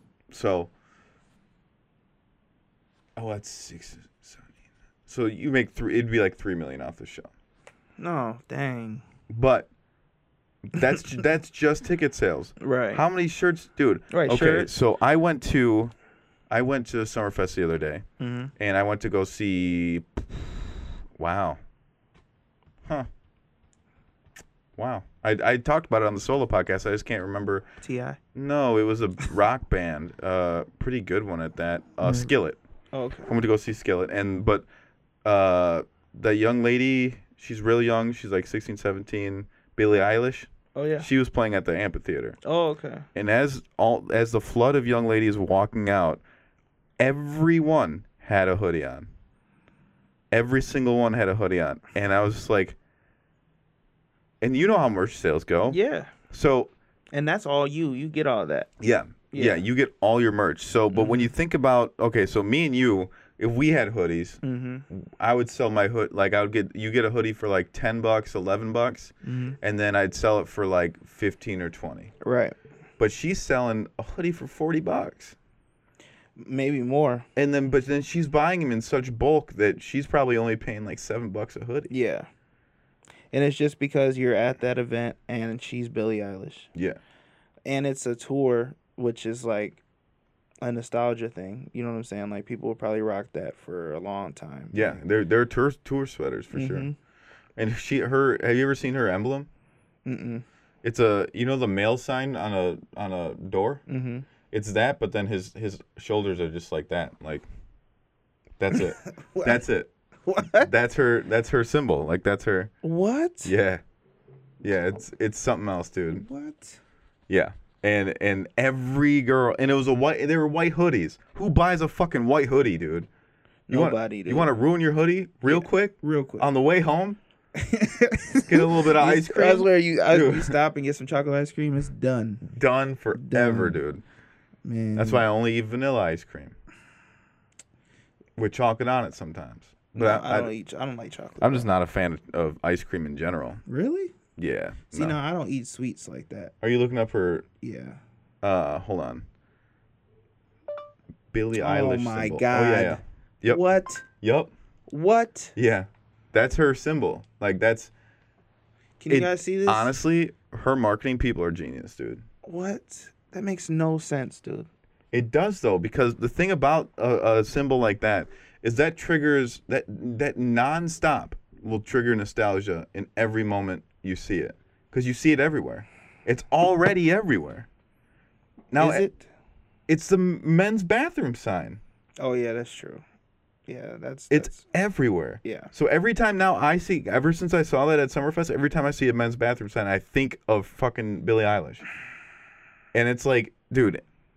So oh that's six seventeen. So you make three. It'd be like three million off the show. no, dang, But that's ju- that's just ticket sales. right? How many shirts, dude? Right, Okay, shirts. so I went to, I went to Summerfest the other day, Mhm. and I went to go see. Wow. Huh. Wow. I, I talked about it on the solo podcast. I just can't remember. Ti. No, it was a rock band. Uh, pretty good one at that. Uh, Skillet. Oh, okay. I went to go see Skillet, and but uh, the young lady, she's real young. She's like 16, 17. Billie Eilish. Oh yeah. She was playing at the amphitheater, Oh okay. and as all as the flood of young ladies walking out, everyone had a hoodie on. Every single one had a hoodie on, and I was just like, and you know how merch sales go. Yeah. So And that's all you. You get all that. yeah. Yeah, Yeah. Mm-hmm. you get all your merch. So, but when you think about okay, so me and you, if we had hoodies, Mm-hmm. I would sell my hood like I would get you get a hoodie for like 10 bucks, 11 bucks, Mm-hmm. and then I'd sell it for like 15 or 20. Right. But she's selling a hoodie for 40 bucks. Maybe more. And then but then she's buying them in such bulk that she's probably only paying like 7 bucks a hoodie. Yeah. And it's just because you're at that event and she's Billie Eilish. Yeah. And it's a tour, which is like a nostalgia thing. You know what I'm saying? Like people will probably rock that for a long time. Yeah, they're they're tour, tour sweaters for sure. And she her have you ever seen her emblem? Mm-mm. It's a you know the mail sign on a on a door. Mm-hmm. It's that, but then his his shoulders are just like that. Like that's it. that's it. What? That's her. That's her symbol. Like that's her. What? Yeah, yeah. It's it's something else, dude. What? Yeah. And and every girl and it was a white. They were white hoodies. Who buys a fucking white hoodie, dude? You wanna- Nobody, dude. You want to ruin your hoodie real quick? real quick. on the way home, get a little bit of ice cream. That's where you, I, Dude. you stop and get some chocolate ice cream. It's done, Done forever, Done. dude. man. That's why I only eat vanilla ice cream with chocolate on it sometimes. No, But I, I, don't I, eat. I don't like chocolate. am just not a fan of, of ice cream in general. really? Yeah. See, no. no, I don't eat sweets like that. Are you looking up her? Yeah. Uh, hold on. Billie Oh Eilish. my symbol. Oh yeah, God. yeah. Yep. What? Yep. What? Yeah. That's her symbol. Like that's Can you It- guys see this? honestly, her marketing people are genius, dude. What? That makes no sense, dude. It does though, because the thing about a, a symbol like that is that triggers that that nonstop will trigger nostalgia in every moment you see it, because you see it everywhere. It's already everywhere. Now Is it? it's the men's bathroom sign. Oh yeah, that's true. Yeah, that's. It's that's- everywhere. yeah. So every time now I see, ever since I saw that at Summerfest, every time I see a men's bathroom sign, I think of fucking Billie Eilish. And it's like, dude,